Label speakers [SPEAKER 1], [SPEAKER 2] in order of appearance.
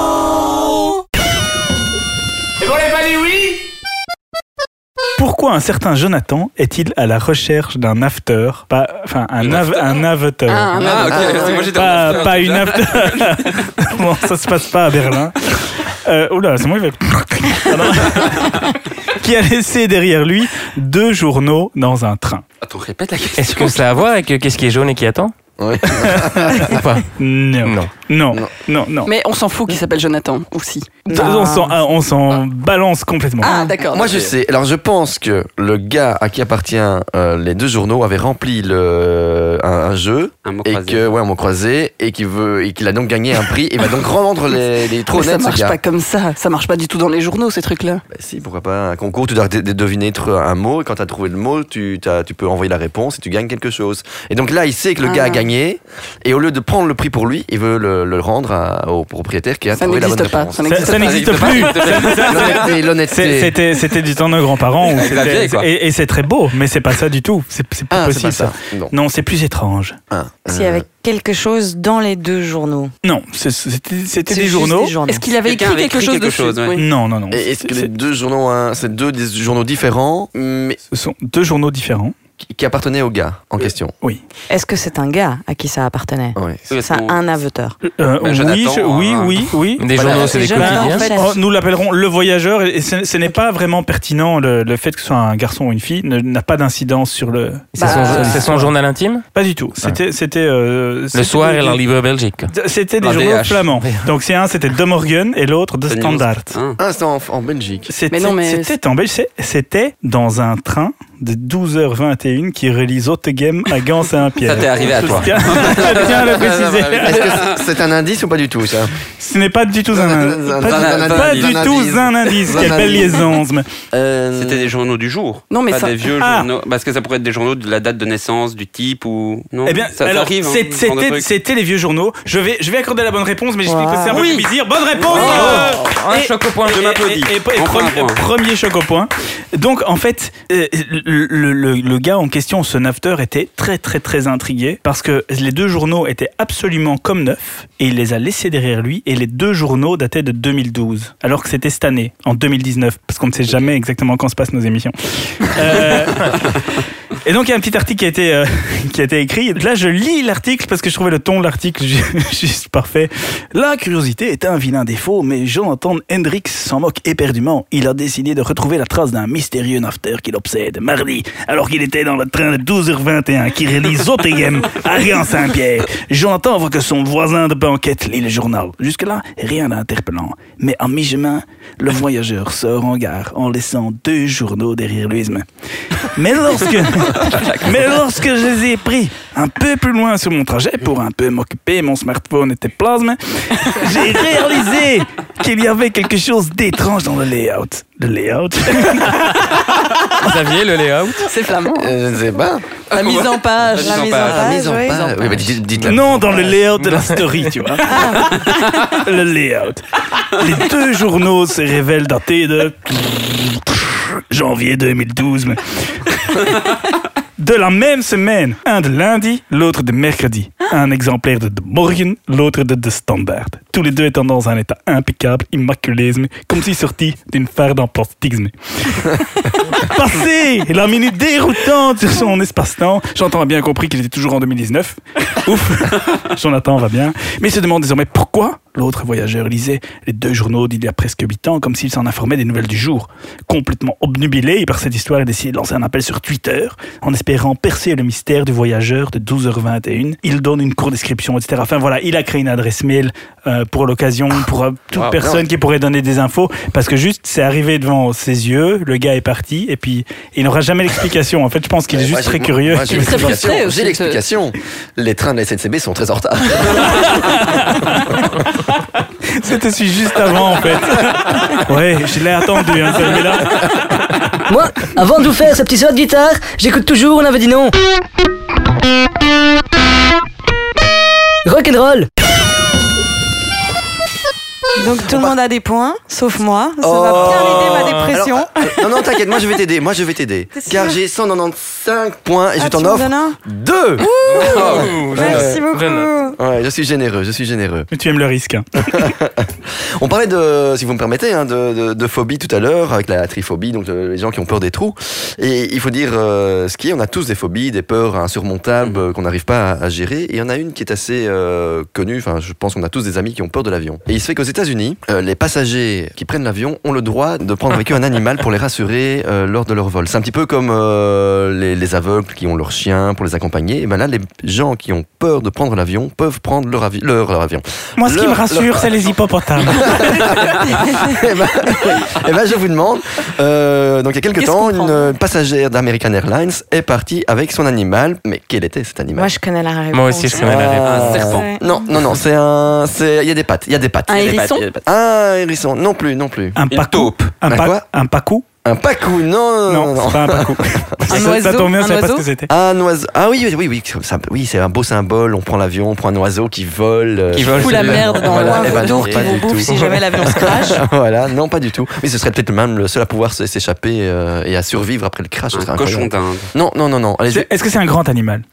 [SPEAKER 1] Pourquoi un certain Jonathan est-il à la recherche d'un after Pas, enfin, un, av un avatar.
[SPEAKER 2] Ah, un
[SPEAKER 3] Ah, ok,
[SPEAKER 2] avatar.
[SPEAKER 3] parce que moi, j'étais en
[SPEAKER 1] pas,
[SPEAKER 3] after,
[SPEAKER 1] pas
[SPEAKER 3] déjà.
[SPEAKER 1] une after. bon, ça se passe pas à Berlin. Euh, oula, c'est moi qui vais- Pardon. qui a laissé derrière lui deux journaux dans un train.
[SPEAKER 3] Attends, répète la question.
[SPEAKER 4] Est-ce que ça a à voir avec euh, qu'est-ce qui est jaune et qui attend
[SPEAKER 5] Ouais.
[SPEAKER 4] Ou pas
[SPEAKER 1] Non. Non.
[SPEAKER 4] Non.
[SPEAKER 1] Non.
[SPEAKER 5] Non.
[SPEAKER 1] Non.
[SPEAKER 2] Mais on s'en fout qu'il s'appelle Jonathan aussi.
[SPEAKER 1] On s'en ah, on s'en balance complètement.
[SPEAKER 2] Ah, d'accord.
[SPEAKER 5] Moi je sais. Alors je pense que le gars à qui appartient euh, les deux journaux avait rempli le, un, un jeu
[SPEAKER 3] Un mot
[SPEAKER 5] et
[SPEAKER 3] croisé.
[SPEAKER 5] que ouais on m'a croisé et qu'il veut et qu'il a donc gagné un prix et va donc revendre les, les trop
[SPEAKER 2] Mais ça
[SPEAKER 5] honnêtes, ce
[SPEAKER 2] marche
[SPEAKER 5] gars.
[SPEAKER 2] pas comme ça. Ça marche pas du tout dans les journaux, ces trucs-là.
[SPEAKER 5] Bah, si pourquoi pas un concours tu dois dé- dé- deviner tr- un mot et quand t'as trouvé le mot tu t'as- tu peux envoyer la réponse et tu gagnes quelque chose. Et donc là il sait que le
[SPEAKER 2] Ah.
[SPEAKER 5] gars a gagné et au lieu de prendre le prix pour lui il veut le, le rendre à- au propriétaire qui a
[SPEAKER 2] Ça
[SPEAKER 5] trouvé la bonne
[SPEAKER 2] n'existe pas.
[SPEAKER 5] réponse.
[SPEAKER 2] Ça
[SPEAKER 1] ça
[SPEAKER 3] Ah,
[SPEAKER 2] n'existe
[SPEAKER 1] ça
[SPEAKER 2] pas.
[SPEAKER 1] n'existe plus. Ça- ça-
[SPEAKER 5] L'honnêteté, Ah,
[SPEAKER 1] c'est-
[SPEAKER 5] l'honnêteté.
[SPEAKER 1] C'était c'était du temps de nos grands-parents. où
[SPEAKER 3] la vieille,
[SPEAKER 1] c'était-
[SPEAKER 3] quoi.
[SPEAKER 1] Et, et c'est très beau, mais c'est pas ça du tout. C'est c'est pas
[SPEAKER 5] Ah, c'est
[SPEAKER 1] possible
[SPEAKER 5] pas
[SPEAKER 1] ça.
[SPEAKER 5] ça. Non.
[SPEAKER 1] Non, c'est plus étrange.
[SPEAKER 6] S'il y avait quelque chose dans les deux journaux.
[SPEAKER 1] Non, c'est- c'était c'était
[SPEAKER 6] C'est
[SPEAKER 1] des
[SPEAKER 6] juste
[SPEAKER 1] journaux.
[SPEAKER 2] Est-ce qu'il avait
[SPEAKER 3] Quelqu'un
[SPEAKER 2] écrit
[SPEAKER 3] avait
[SPEAKER 2] quelque
[SPEAKER 3] écrit
[SPEAKER 2] chose
[SPEAKER 3] quelque
[SPEAKER 2] dessus
[SPEAKER 3] chose, ouais.
[SPEAKER 2] Oui.
[SPEAKER 1] Non, non, non.
[SPEAKER 5] Et est-ce que
[SPEAKER 1] C'est-
[SPEAKER 5] les deux journaux, hein, c'est deux des journaux différents, mais
[SPEAKER 1] Ce sont deux journaux différents.
[SPEAKER 5] qui- qui appartenaient au gars
[SPEAKER 1] Euh,
[SPEAKER 5] en question Ah
[SPEAKER 6] Est-ce que c'est un gars à qui ça appartenait
[SPEAKER 5] Ouais.
[SPEAKER 3] Oui,
[SPEAKER 6] C'est
[SPEAKER 3] bon.
[SPEAKER 6] un avatar.
[SPEAKER 1] Euh,
[SPEAKER 3] Ben,
[SPEAKER 1] oui,
[SPEAKER 3] Jonathan,
[SPEAKER 1] je- oui,
[SPEAKER 3] hein.
[SPEAKER 1] oui, oui.
[SPEAKER 4] Des
[SPEAKER 5] Voilà,
[SPEAKER 4] journaux, c'est des
[SPEAKER 6] c'est jaune,
[SPEAKER 4] quotidiens.
[SPEAKER 6] en fait.
[SPEAKER 1] Oh, nous l'appellerons le voyageur et ce, ce n'est pas vraiment pertinent le, le fait que ce soit un garçon ou une fille ne- n'a pas d'incidence sur le
[SPEAKER 4] C'est son,
[SPEAKER 2] Bah,
[SPEAKER 4] c'est son journal intime
[SPEAKER 1] pas du tout c'était c'était euh,
[SPEAKER 4] Le
[SPEAKER 1] c'était-
[SPEAKER 4] soir, elle en libre Belgique.
[SPEAKER 1] c'était des
[SPEAKER 3] La
[SPEAKER 1] journaux
[SPEAKER 3] DH.
[SPEAKER 1] flamands donc c'est un c'était De Morgan et l'autre De
[SPEAKER 3] News.
[SPEAKER 1] Standard
[SPEAKER 3] Hein
[SPEAKER 5] Ah, c'était en, en Belgique.
[SPEAKER 1] C'était
[SPEAKER 2] Mais non, mais-
[SPEAKER 1] c'était en Belgique, c'est- c'était dans un train de 12h21 qui relie Zottegem à Gans et un Pierre.
[SPEAKER 3] Ça t'est arrivé à toi.
[SPEAKER 1] Je tiens, je tiens à le préciser.
[SPEAKER 5] Est-ce que c'est- c'est un indice ou pas du tout ça
[SPEAKER 1] Ce n'est pas du tout un,
[SPEAKER 5] Un-
[SPEAKER 1] pas,
[SPEAKER 3] un- un-
[SPEAKER 1] pas
[SPEAKER 3] un-
[SPEAKER 1] du
[SPEAKER 5] un-
[SPEAKER 1] tout un indice.
[SPEAKER 5] Un
[SPEAKER 1] Quelle belle
[SPEAKER 5] indice.
[SPEAKER 1] liaison. mais-
[SPEAKER 5] Euh,
[SPEAKER 3] C'était des journaux du jour.
[SPEAKER 2] Non, mais
[SPEAKER 3] pas
[SPEAKER 2] ça-
[SPEAKER 3] des vieux
[SPEAKER 1] Ah.
[SPEAKER 3] journaux. Parce que ça pourrait être des journaux de la date de naissance, du type ou. Non,
[SPEAKER 1] Eh bien,
[SPEAKER 3] ça, ça
[SPEAKER 1] alors,
[SPEAKER 3] arrive. hein,
[SPEAKER 1] c'est-
[SPEAKER 3] ce genre de
[SPEAKER 1] c'était
[SPEAKER 3] truc.
[SPEAKER 1] c'était les vieux journaux. Je vais, je vais accorder la bonne réponse, mais j'explique
[SPEAKER 6] Wow.
[SPEAKER 1] que c'est un peu
[SPEAKER 4] Oui.
[SPEAKER 1] plus bizarre. Bonne réponse euh,
[SPEAKER 4] Oh, Un
[SPEAKER 1] et-
[SPEAKER 4] choc au point.
[SPEAKER 3] Je m'applaudis.
[SPEAKER 1] Et, et- et- et
[SPEAKER 3] Enfin
[SPEAKER 1] premier,
[SPEAKER 3] un point.
[SPEAKER 1] premier choc au point. Donc en fait, euh, le, le- le gars en question, ce nafter, était très très très intrigué parce que les deux journaux étaient absolument comme neufs et il les a laissés derrière lui et les deux journaux dataient de 2012 alors que c'était cette année, en 2019, parce qu'on ne sait jamais exactement quand se passent nos émissions. Euh, et donc il y a un petit article qui a été euh, qui a été écrit. Là, je lis l'article parce que je trouvais le ton de l'article ju- juste parfait. La curiosité est un vilain défaut, mais Jonathan Hendricks s'en moque éperdument. Il a décidé de retrouver la trace d'un mystérieux nafter qui l'obsède mardi, alors qu'il était dans le train de 12h21 qui relie Zottegem à Rian-Saint-Pierre. Jonathan voit que son voisin de banquette lit le journal. Jusque-là, rien d'interpellant. Mais à mi-chemin, le voyageur sort en gare en laissant deux journaux derrière lui. Mais lorsque, mais lorsque je les ai pris un peu plus loin sur mon trajet pour un peu m'occuper, mon smartphone était plasme, j'ai réalisé qu'il y avait quelque chose d'étrange dans le layout. Le layout
[SPEAKER 4] Xavier, le layout.
[SPEAKER 2] C'est flamand.
[SPEAKER 1] hein.
[SPEAKER 5] euh, Je ne sais pas.
[SPEAKER 2] La mise en page.
[SPEAKER 3] La mise en
[SPEAKER 2] page.
[SPEAKER 6] Ah,
[SPEAKER 5] Ils ont
[SPEAKER 6] oui.
[SPEAKER 5] pas- Oui, bah, dites- dites-la.
[SPEAKER 1] Non, dans le layout de la story, tu vois. Le layout. Les deux journaux se révèlent datés de janvier 2012. mais- De la même semaine, un de lundi, l'autre de mercredi. Un exemplaire de De Morgen, l'autre de De Standard. Tous les deux étant dans un état impeccable, immaculisme, comme si sortis d'une farde en plastisme. Passé la minute déroutante sur son espace-temps, Jonathan a bien compris qu'il était toujours en 2019. Ouf, Jonathan va bien. Mais il se demande désormais pourquoi l'autre voyageur lisait les deux journaux d'il y a presque huit ans comme s'il s'en informait des nouvelles du jour. Complètement obnubilé par cette histoire, il décide de lancer un appel sur Twitter en espérant percer le mystère du voyageur de 12h21. Il donne une courte description, etc. Enfin voilà, il a créé une adresse mail euh, pour l'occasion, pour euh, toute
[SPEAKER 5] Ah. Wow,
[SPEAKER 1] personne qui pourrait donner des infos, parce que juste c'est arrivé devant ses yeux, le gars est parti, et puis il n'aura jamais l'explication. En fait, je pense qu'il est
[SPEAKER 5] Moi,
[SPEAKER 1] juste
[SPEAKER 5] j'ai-
[SPEAKER 1] très curieux.
[SPEAKER 5] moi, j'ai
[SPEAKER 2] Il est très
[SPEAKER 5] l'explication,
[SPEAKER 2] frustré aussi,
[SPEAKER 5] J'ai
[SPEAKER 2] ce-
[SPEAKER 5] l'explication. Les trains de la SNCB sont très en retard.
[SPEAKER 1] C'était celui juste avant, en fait. Ouais, je l'ai attendu, hein, celui-là.
[SPEAKER 7] Moi, avant de vous faire ce petit solo de guitare, j'écoute toujours, on avait dit non. Rock'n'roll
[SPEAKER 6] Donc tout le monde a des points, sauf moi. Ça va bien aider ma dépression.
[SPEAKER 5] Oh. Alors, euh, non, non, t'inquiète, moi je vais t'aider, moi je vais t'aider.
[SPEAKER 6] T'es sûr
[SPEAKER 5] Car j'ai 195 points et je
[SPEAKER 6] Ah,
[SPEAKER 5] t'en
[SPEAKER 6] tu m'en
[SPEAKER 5] offre
[SPEAKER 6] donnes un
[SPEAKER 5] deux.
[SPEAKER 4] Ouh,
[SPEAKER 6] Merci beaucoup.
[SPEAKER 5] Ouais, je suis généreux, je suis généreux.
[SPEAKER 1] Mais tu aimes le risque. hein.
[SPEAKER 5] On parlait de, si vous me permettez, hein, de, de- de phobie tout à l'heure, avec la triphobie, donc euh, les gens qui ont peur des trous. Et il faut dire euh, ce qui est, on a tous des phobies, des peurs insurmontables euh, qu'on n'arrive pas à, à gérer. Et il y en a une qui est assez euh, connue, enfin je pense qu'on a tous des amis qui ont peur de l'avion. Et il se fait qu'aux États-Unis, euh, les passagers qui prennent l'avion ont le droit de prendre avec eux un animal pour les rassurer euh, lors de leur vol. C'est un petit peu comme euh, les, les aveugles qui ont leur chien pour les accompagner. Et ben là, les gens qui ont peur de prendre l'avion peuvent prendre leur, avi- leur- leur avion.
[SPEAKER 1] Moi, ce qui
[SPEAKER 5] Le-
[SPEAKER 1] me rassure, c'est les hippopotames.
[SPEAKER 5] Eh ben, eh ben, je vous demande. euh, donc, il y a quelques
[SPEAKER 2] Qu'est-ce
[SPEAKER 5] temps,
[SPEAKER 2] qu'on
[SPEAKER 5] une
[SPEAKER 2] prend
[SPEAKER 5] euh, passagère d'American Airlines est partie avec son animal. Mais quel était cet animal
[SPEAKER 6] Moi, je connais la réponse.
[SPEAKER 4] Moi aussi, je connais la réponse.
[SPEAKER 5] Ah.
[SPEAKER 3] Un serpent.
[SPEAKER 6] Ouais.
[SPEAKER 5] Non, non, non, c'est un. c'est- Il y a des pattes, il y a des pattes.
[SPEAKER 2] Un
[SPEAKER 5] il y a des
[SPEAKER 2] hérisson
[SPEAKER 5] pattes, il y a des pattes. Un hérisson, non plus, non plus.
[SPEAKER 1] Un
[SPEAKER 3] Une
[SPEAKER 1] pacou.
[SPEAKER 3] taupe.
[SPEAKER 1] Un,
[SPEAKER 5] Un
[SPEAKER 1] pa-
[SPEAKER 5] quoi
[SPEAKER 1] un pacou
[SPEAKER 5] Un pacou, non, non, non,
[SPEAKER 1] Non,
[SPEAKER 5] non.
[SPEAKER 1] c'est pas un pacou. ça, ça
[SPEAKER 2] oiseau,
[SPEAKER 1] tombe bien,
[SPEAKER 2] un
[SPEAKER 1] je savais pas ce
[SPEAKER 2] oiseau.
[SPEAKER 1] que c'était.
[SPEAKER 5] Un oiseau. Ah oui, oui, oui, oui, ça- oui, c'est un beau symbole. On prend l'avion, on prend un oiseau qui vole. euh,
[SPEAKER 4] Qui vole.
[SPEAKER 2] Fous la
[SPEAKER 4] celui-là.
[SPEAKER 2] merde dans
[SPEAKER 5] Voilà,
[SPEAKER 2] le
[SPEAKER 5] eh
[SPEAKER 2] vin
[SPEAKER 5] ben non,
[SPEAKER 2] d'or qui
[SPEAKER 5] pas
[SPEAKER 2] vous
[SPEAKER 5] du
[SPEAKER 2] bouffe
[SPEAKER 5] tout.
[SPEAKER 2] si jamais l'avion se crache.
[SPEAKER 5] voilà, non, pas du tout. Mais ce serait peut-être même le seul à pouvoir s- s'échapper euh, et à survivre après le crash. ce serait
[SPEAKER 3] Un
[SPEAKER 5] incroyable.
[SPEAKER 3] cochon d'Inde.
[SPEAKER 5] Non, non, non, non. Allez,
[SPEAKER 1] C'est- Est-ce que c'est un grand animal